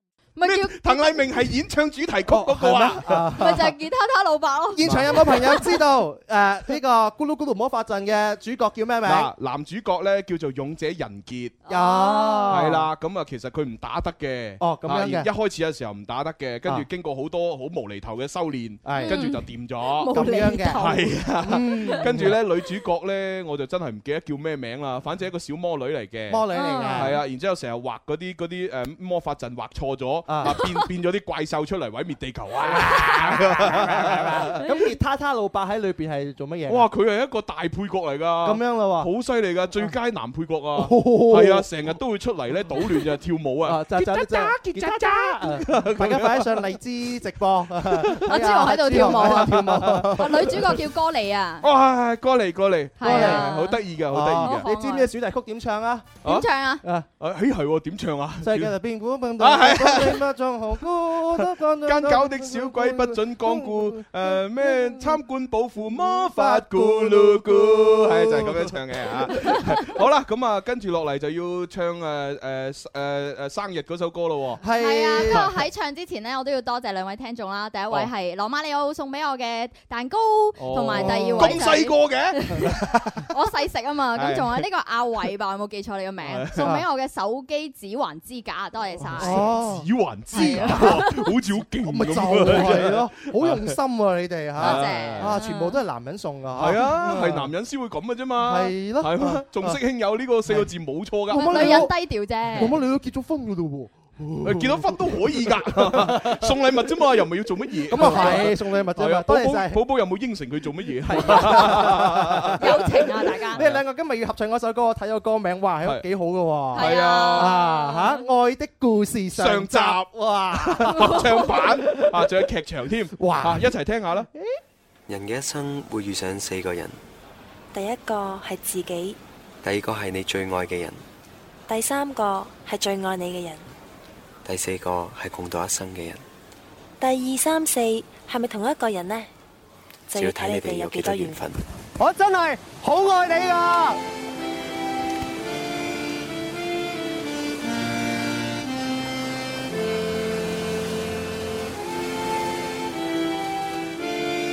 咪叫 彭麗明係演唱主題曲嗰個啊？咪就係吉他他老伯 咯。現場有冇朋友知道誒呢個咕嚕咕嚕魔法陣嘅主角叫咩名？嗱，男主角咧叫做勇者仁傑，有哦係啦，咁啊，其實佢唔打得嘅，哦咁樣啊嘅一開始嘅時候唔打得嘅，跟住啊經過好多好無厘頭嘅修練，係跟住就掂嗯咗，無厘頭咁樣嘅 係啊，嗯跟住咧女主角咧我就真係唔記得叫咩名啦，反正係一個小魔女嚟嘅，魔女嚟嘅係啊，然之後成日畫嗰啲嗰啲誒魔法陣畫錯咗，啊變 變咗啲怪獸出嚟毀滅地球啊！咁吉他他老伯喺裏邊係做乜嘢？哇！佢係一個大配角嚟噶，咁樣啦喎，好犀利噶，最佳男配角啊，哦係啊，成日都會出嚟咧搗亂就跳舞啊，就就就吉他他，大家快啲上荔枝直播，阿阿朱紅喺度跳舞啊！跳舞。啊女主角叫歌莉啊！哇，過嚟過嚟，係啊好得意嘅，好得意嘅，你知唔知主題曲點唱啊？點唱啊？啊，誒係喎，點唱啊？世界入邊古笨啊蛋，係你乜仲好高？ 奸狡的小鬼不准光顧，誒咩參觀保護魔法咕嚕咕，係就係咁樣唱嘅嚇。 好啦，咁啊跟住落嚟就要唱誒誒誒誒生日嗰首歌咯哦喎。係啊，不過喺唱之前呢，我都要多謝兩位聽眾啦。第一位係羅馬里奧送俾我嘅蛋糕，同埋第二位咁細個就係嘅。我細食啊嘛。咁係仲有呢個阿偉吧，我有冇記錯你個名？係送俾我嘅手機指環支架，多謝晒。哦，指環之架好似好勁咪就係咯，好用心喎你哋嚇，多謝啊，全部都係男人送噶，係啊，係男人先會咁嘅啫嘛。係咯係嘛，仲識興有呢個四個字冇錯㗎。女人低調媽啫。媽你都結咗婚噶咯誒結咗婚都可以㗎， 送禮物啫嘛，又唔係要做乜嘢。咁啊係送禮物啫嘛係啊多謝寶寶晒寶寶有冇應承佢做乜嘢？喎，友情啊大家。你哋兩個今日要合唱嗰首歌，我睇咗歌名，哇，係幾好噶哦喎，係啊啊嚇，愛的故事上上集集哇，合 唱版啊，仲有劇場添。哇！一齊聽下啦。人嘅一生會遇上四個人，第一個係自己，第二個係你最愛嘅人，第三個係最愛你嘅人，第四個係共度一生嘅人。第二三四係咪同一個人呢？就就要要睇睇你你哋哋有有幾幾多多緣緣分分。我真係好愛你噶。